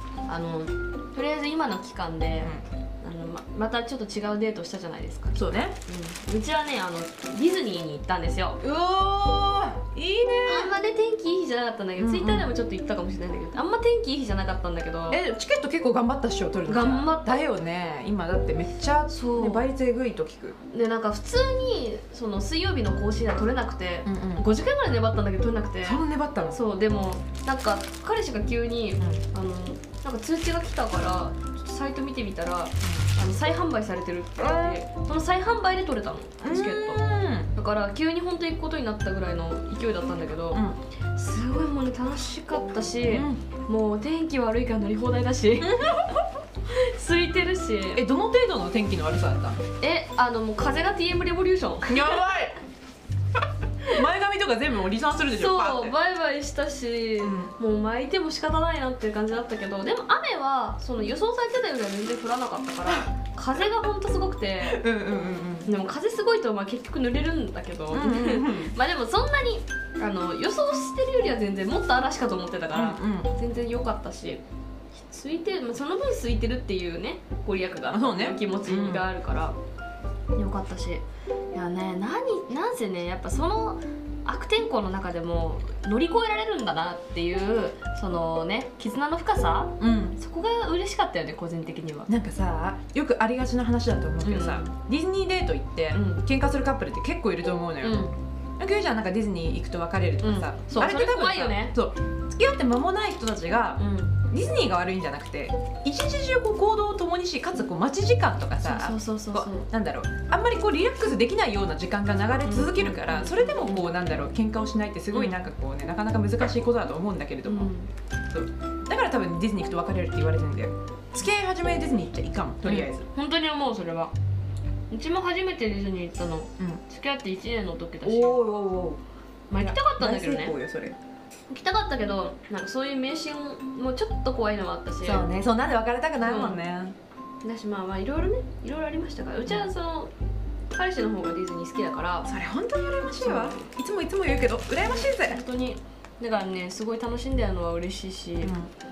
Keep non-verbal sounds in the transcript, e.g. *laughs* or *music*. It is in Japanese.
あのとりあえず今の期間で、あのままたちょっと違うデートしたじゃないですか、そうねうん、うちはねあのディズニーに行ったんですようおーいいねあんまね天気いい日じゃなかったんだけど、うんうんツイッターでもちょっと言ったかもしれないんだけどあんま天気いい日じゃなかったんだけどえチケット結構頑張ったっしょ取るの頑張っただよね今だってめっちゃ、そうね、倍率えぐいと聞く、でなんか普通にその水曜日の甲子園は取れなくて、ご5時間ぐらい粘ったんだけど取れなくてそんな粘ったのそうでもなんか彼氏が急に、あのなんか通知が来たからちょっとサイト見てみたらあの再販売されてるって言ってその再販売で取れたのチケットだから急に本当に行くことになったぐらいの勢いだったんだけどう、んすごいもうね楽しかったし、うんもう天気悪いから乗り放題だ *laughs* し空いてるしえどの程度の天気の悪さだったのえあのもう風が TM レボリューションやばい *laughs* 前髪とか全部もう離散するでしょパーっそてうバイバイしたし、うんもう巻いても仕方ないなっていう感じだったけどでも雨はその予想されてたよりは全然降らなかったから風がほんとすごくてうんうんうんでも風すごいとまあ結局濡れるんだけど、うんうんうんまあでもそんなにあの予想してるよりは全然もっと嵐かと思ってたから、うんうん全然良かったし空いてるまあその分空いてるっていうねご利益がそうね気持ちがあるから、良かったしいやね何なんせねやっぱその悪天候の中でも乗り越えられるんだなっていうそのね絆の深さうんそこが嬉しかったよね個人的には。なんかさよくありがちな話だと思うけどさ、ディズニーデート行って、うん喧嘩するカップルって結構いると思うのよ、うよく言うじゃんなんかディズニー行くと別れるとかさ、うんそうあれって多分それ怖いよねそう付き合って間もない人たちが、ん、うん、ディズニーが悪いんじゃなくて一日中こう行動を共にしかつこう待ち時間とかさそうそうそうそうこうなんだろうあんまりこうリラックスできないような時間が流れ続けるから、うんそれでもこうなんだろう喧嘩をしないってすごいなんかこうねなかなか難しいことだと思うんだけれどうも、んだから多分ディズニー行くと別れるって言われてんだよ付き合い始めディズニー行っちゃいかんとりあえず、本当に思うそれはうちも初めてディズニー行ったのうん付き合って1年の時だおしおおおおまあ行きたかったんだけどね大成功よそれ行きたかったけどなんかそういう迷信もちょっと怖いのもあったしそうねそうなんで別れたくないもんね、だしまあまあいろいろねいろいろありましたからうちはその彼氏の方がディズニー好きだからそれ本当に羨ましいわそいつもいつも言うけど羨ましいぜ本、当にだからねすごい楽しんでやるのは嬉しいし、